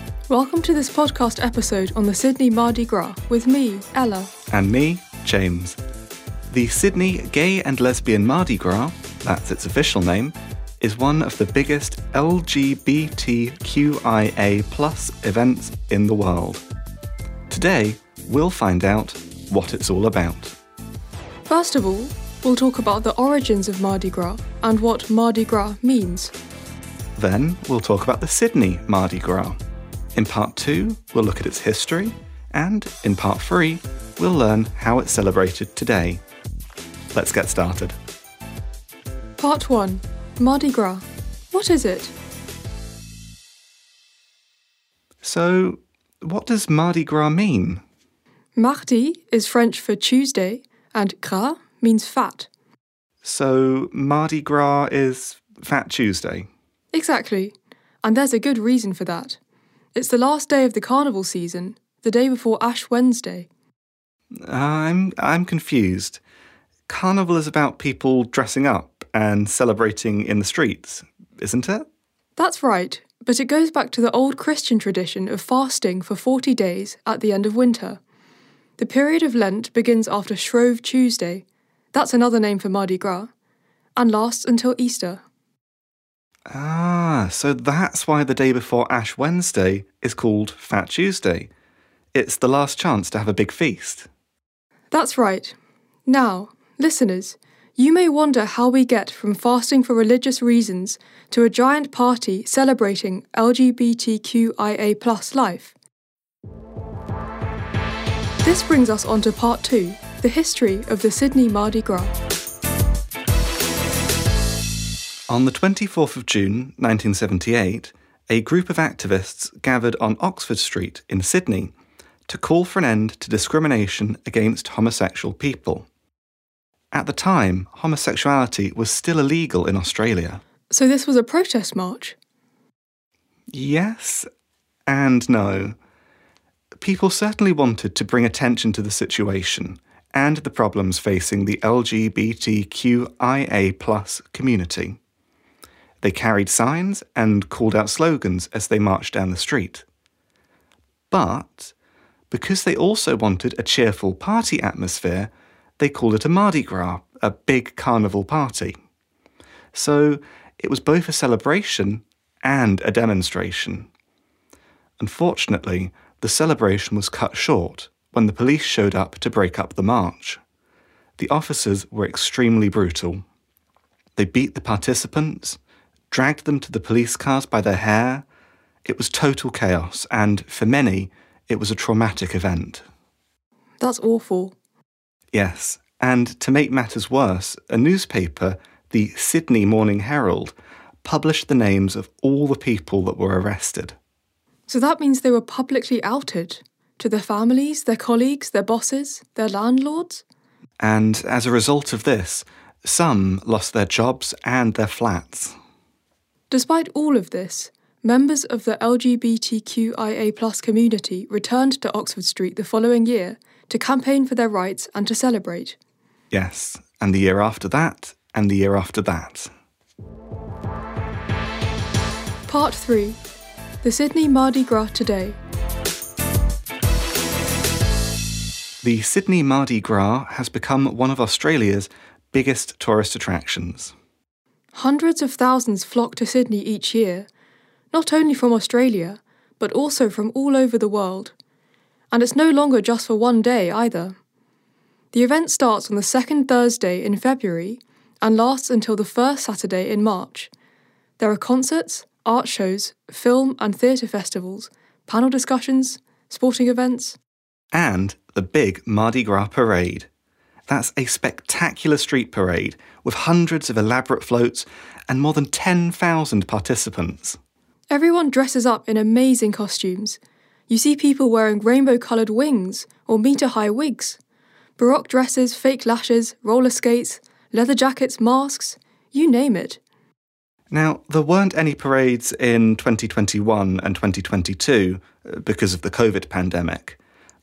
Welcome to this podcast episode on the Sydney Mardi Gras with me, Ella. And me, James. The Sydney Gay and Lesbian Mardi Gras, that's its official name, is one of the biggest LGBTQIA plus events in the world. Today, we'll find out what it's all about. First of all, we'll talk about the origins of Mardi Gras and what Mardi Gras means. Then, we'll talk about the Sydney Mardi Gras. In part two, we'll look at its history, and in part three, we'll learn how it's celebrated today. Let's get started. Part 1 Mardi Gras. What is it? So, what does Mardi Gras mean? Mardi is French for Tuesday, and Gras means fat. So, Mardi Gras is Fat Tuesday. Exactly. And there's a good reason for that. It's the last day of the carnival season, the day before Ash Wednesday. I'm I'm confused. Carnival is about people dressing up and celebrating in the streets, isn't it? That's right, but it goes back to the old Christian tradition of fasting for 40 days at the end of winter. The period of Lent begins after Shrove Tuesday, that's another name for Mardi Gras, and lasts until Easter. Ah, so that's why the day before Ash Wednesday is called Fat Tuesday. It's the last chance to have a big feast. That's right. Now, listeners, you may wonder how we get from fasting for religious reasons to a giant party celebrating LGBTQIA life. This brings us on to part two the history of the Sydney Mardi Gras. On the 24th of June 1978, a group of activists gathered on Oxford Street in Sydney to call for an end to discrimination against homosexual people. At the time, homosexuality was still illegal in Australia. So this was a protest march? Yes and no. People certainly wanted to bring attention to the situation and the problems facing the LGBTQIA plus community. They carried signs and called out slogans as they marched down the street. But because they also wanted a cheerful party atmosphere, they called it a Mardi Gras, a big carnival party. So it was both a celebration and a demonstration. Unfortunately, the celebration was cut short when the police showed up to break up the march. The officers were extremely brutal. They beat the participants, dragged them to the police cars by their hair. It was total chaos, and for many, it was a traumatic event. That's awful. Yes, and to make matters worse, a newspaper, the Sydney Morning Herald, published the names of all the people that were arrested. So that means they were publicly outed to their families, their colleagues, their bosses, their landlords? And as a result of this, some lost their jobs and their flats. Despite all of this, members of the LGBTQIA community returned to Oxford Street the following year to campaign for their rights and to celebrate. Yes, and the year after that, and the year after that. Part 3 The Sydney Mardi Gras Today. The Sydney Mardi Gras has become one of Australia's biggest tourist attractions. Hundreds of thousands flock to Sydney each year, not only from Australia, but also from all over the world. And it's no longer just for one day either. The event starts on the second Thursday in February and lasts until the first Saturday in March. There are concerts, art shows, film and theatre festivals, panel discussions, sporting events. And the big Mardi Gras parade. That's a spectacular street parade with hundreds of elaborate floats and more than 10,000 participants. Everyone dresses up in amazing costumes. You see people wearing rainbow coloured wings or metre high wigs, baroque dresses, fake lashes, roller skates, leather jackets, masks you name it. Now, there weren't any parades in 2021 and 2022 uh, because of the COVID pandemic.